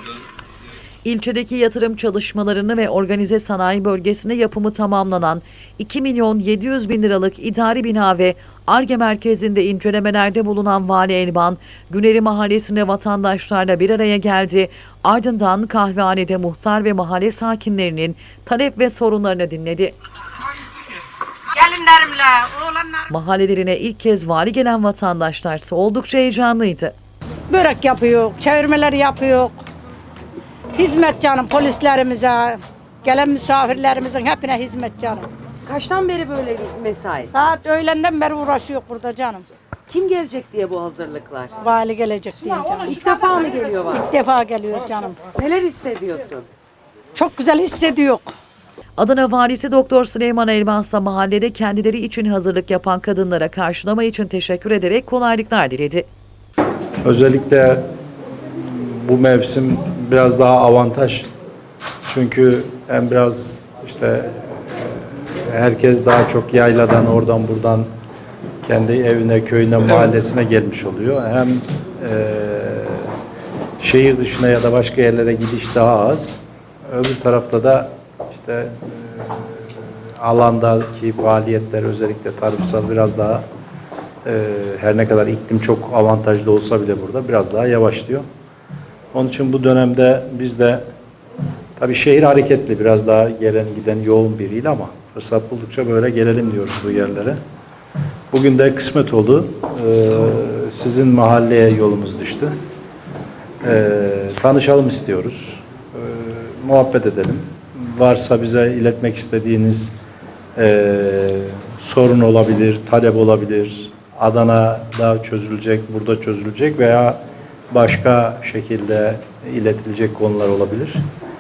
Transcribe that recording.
İlçedeki yatırım çalışmalarını ve organize sanayi bölgesine yapımı tamamlanan 2 milyon 700 bin liralık idari bina ve ARGE merkezinde incelemelerde bulunan Vali Elban, Güneri Mahallesi'nde vatandaşlarla bir araya geldi. Ardından kahvehanede muhtar ve mahalle sakinlerinin talep ve sorunlarını dinledi. Gelinlerimle, oğlanlar. Mahallelerine ilk kez vali gelen vatandaşlarsa oldukça heyecanlıydı. Börek yapıyor, çevirmeleri yapıyor. Hizmet canım polislerimize, gelen misafirlerimizin hepine hizmet canım. Kaçtan beri böyle mesai? Saat öğlenden beri uğraşıyor burada canım. Kim gelecek diye bu hazırlıklar? Vali gelecek diye canım. İlk defa mı geliyor var? İlk defa geliyor canım. Neler hissediyorsun? Çok güzel hissediyor. Adana Valisi Doktor Süleyman Elbas'a mahallede kendileri için hazırlık yapan kadınlara karşılama için teşekkür ederek kolaylıklar diledi. Özellikle bu mevsim biraz daha avantaj. Çünkü hem biraz işte e, herkes daha çok yayladan oradan buradan kendi evine, köyüne, mahallesine gelmiş oluyor. Hem e, şehir dışına ya da başka yerlere gidiş daha az. Öbür tarafta da işte e, alandaki faaliyetler özellikle tarımsal biraz daha e, her ne kadar iklim çok avantajlı olsa bile burada biraz daha yavaşlıyor. Onun için bu dönemde biz de tabii şehir hareketli biraz daha gelen giden yoğun bir il ama fırsat buldukça böyle gelelim diyoruz bu yerlere. Bugün de kısmet oldu. Ee, sizin mahalleye yolumuz düştü. Ee, tanışalım istiyoruz. Ee, muhabbet edelim. Varsa bize iletmek istediğiniz e, sorun olabilir, talep olabilir. Adana'da çözülecek, burada çözülecek veya başka şekilde iletilecek konular olabilir.